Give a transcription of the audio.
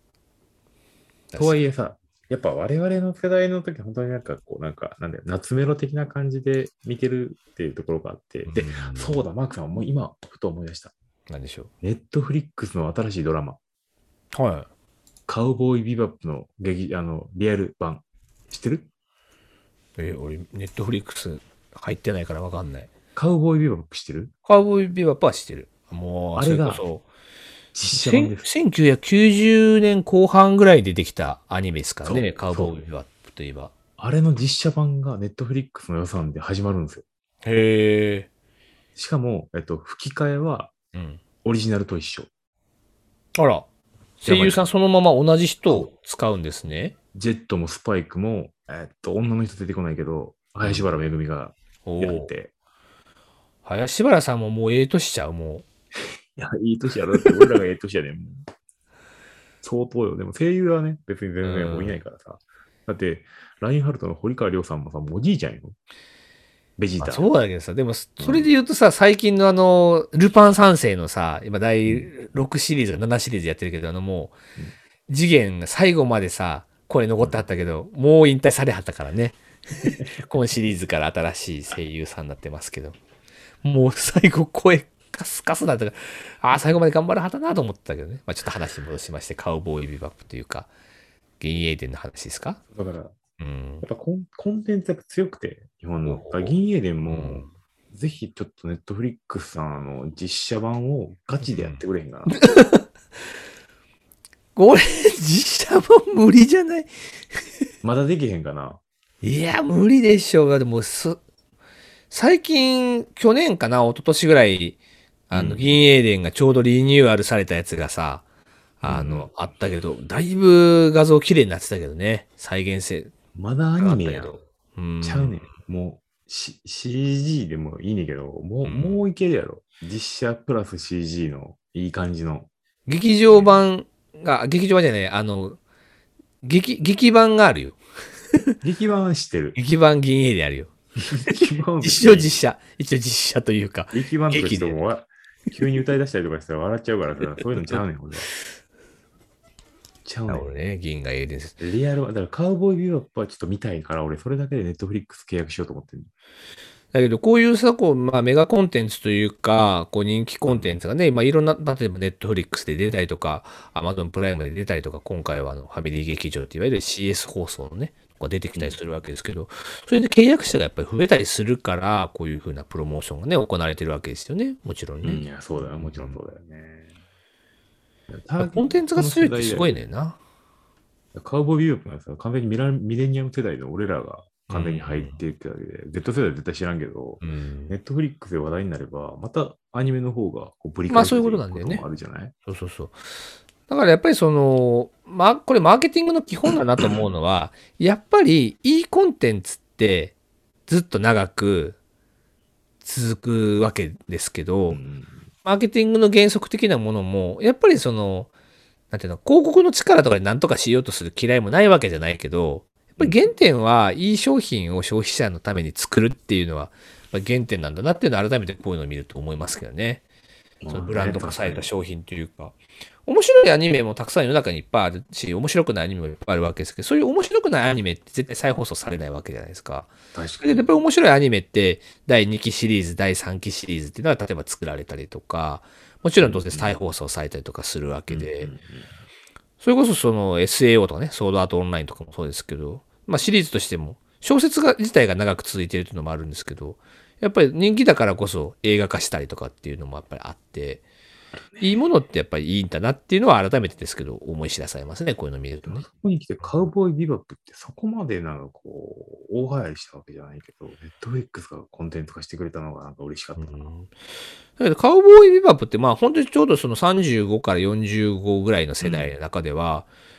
とはいえさ、やっぱ我々の世代の時本当になんかこうなんかなんだよ夏メロ的な感じで見てるっていうところがあって。うんで、そうだ、マークさんもう今ふと思い出した。何でしょネットフリックスの新しいドラマ、う。はカウボーイビバップの劇あのリアル版。知ってるい。え、俺、ネットフリックス入ってないからわかんない。カウボーイビバップ知ってるカーボーイビバップはしてる。もう、あれがそれこそ実写版です。せん1990年後半ぐらいでできたアニメですからそね、うカーボーイビバップといえば。あれの実写版がネットフリックスの予算で始まるんですよ。へしかも、えっと、吹き替えはえ。うん。オリジナルと一緒。あら、声優さんそのまま同じ人を使うんですね。ジェットもスパイクも、えっと、女の人出てこないけど、林原めぐみがおやっお。て、林原さんももうええとしちゃう、もいや、いい年やろだって、俺らがええ年やねん。もう相当よ。でも声優はね、別に全然もういないからさ。だって、ラインハルトの堀川亮さんもさ、もうおじいちゃんよ。ベジう。ーまあタ。そうだけどさ、でも、それで言うとさ、最近のあの、ルパン三世のさ、今第6シリーズ、7シリーズやってるけど、あのもうう、次元が最後までさ、声残ってはったけど、もう引退されはったから ね。今シリーズから新しい声優さんになってますけど、もう最後声カスカスだったから、ああ、最後まで頑張るはったなと思ってたけどね。まあちょっと話戻しまして、カウボーイビバップというか、幻影伝の話ですかだから、うんやっぱコンコンテンツが強くて、日本の。だから銀英伝も、ぜひちょっとネットフリックスさんの実写版をガチでやってくれへんかな。 これ、実写も無理じゃないまだできへんかな。いや、無理でしょうが、でもす、最近、去年かな、一昨年ぐらい、あうの、ん銀英伝がちょうどリニューアルされたやつがさ、あの、あったけど、だいぶ画像綺麗になってたけどね、再現性まだアがあニメったけやろど。。うんちゃうねん。もう、C、CG でもいいねんけど、もう、うんもういけるやろ。実写プラス CG のいい感じの。劇場版が、劇場版じゃない、あの、劇、劇版があるよ。。劇版は知ってる 劇版銀英伝あるよ。劇版は別一応に実写、一応実写というか、劇版とか劇ちでょっとわ急に歌い出したりとかしたら笑っちゃうからさ、そういうのちゃうねん、俺は。ちゃうねん。俺ね、銀河英伝です。リアルは、だからカウボーイビューアップはちょっと見たいから、俺それだけでネットフリックス契約しようと思ってる。だけど、こういうさ、こう、まあ、メガコンテンツというか、こう、人気コンテンツがね、まあ、いろんな、例えば、ネットフリックスで出たりとか、アマゾンプライムで出たりとか、今回は、あの、ファミリー劇場っていわゆる CS 放送のね、が出てきたりするわけですけど、それで契約者がやっぱり増えたりするから、こういうふうなプロモーションがね、行われてるわけですよね、もちろんうね。ん、いや、そうだよ。もちろんそうだよね。やっぱコンテンツが強いってすごいね。ねんな。カウボーイビューアップなんですよ。完全にミラミレニアム世代の俺らが完全に入っていってたわけで、Z 世代は絶対知らんけど、うんネットフリックスで話題になれば、またアニメの方がこうぶりまあ返すそういうことなんだよねあるじゃないそうそうそう。だからやっぱりその、ま、これマーケティングの基本だなと思うの は、やっぱりいいコンテンツってずっと長く続くわけですけど、うんマーケティングの原則的なものも、やっぱりその、なんていうの、広告の力とかで何とかしようとする嫌いもないわけじゃないけど、やっぱり原点はいい商品を消費者のために作るっていうのは、まあ原点なんだなっていうのは改めてこういうのを見ると思いますけどね。そのブランド化された商品というか、面白いアニメもたくさん世の中にいっぱいあるし、面白くないアニメもいっぱいあるわけですけど、そういう面白くないアニメって絶対再放送されないわけじゃないですか。確かで、にやっぱり面白いアニメって、第2期シリーズ、第3期シリーズっていうのは、例えば作られたりとか、もちろん当然再放送されたりとかするわけでうんう、んそれこそその SAO とかね、ソードアートオンラインとかもそうですけど、まあシリーズとしても、小説が自体が長く続いてるっていうのもあるんですけど、やっぱり人気だからこそ映画化したりとかっていうのもやっぱりあって、いいものってやっぱりいいんだなっていうのは改めてですけど、思い知らされますね、こういうの見るとでもね。そこに来てカウボーイビバップってそこまでなんかこう、大流行りしたわけじゃないけど、ネットフリックスがコンテンツ化してくれたのがなんか嬉しかったな。だけど、カウボーイビバップって、まあ、本当にちょうどその35から45ぐらいの世代の中では、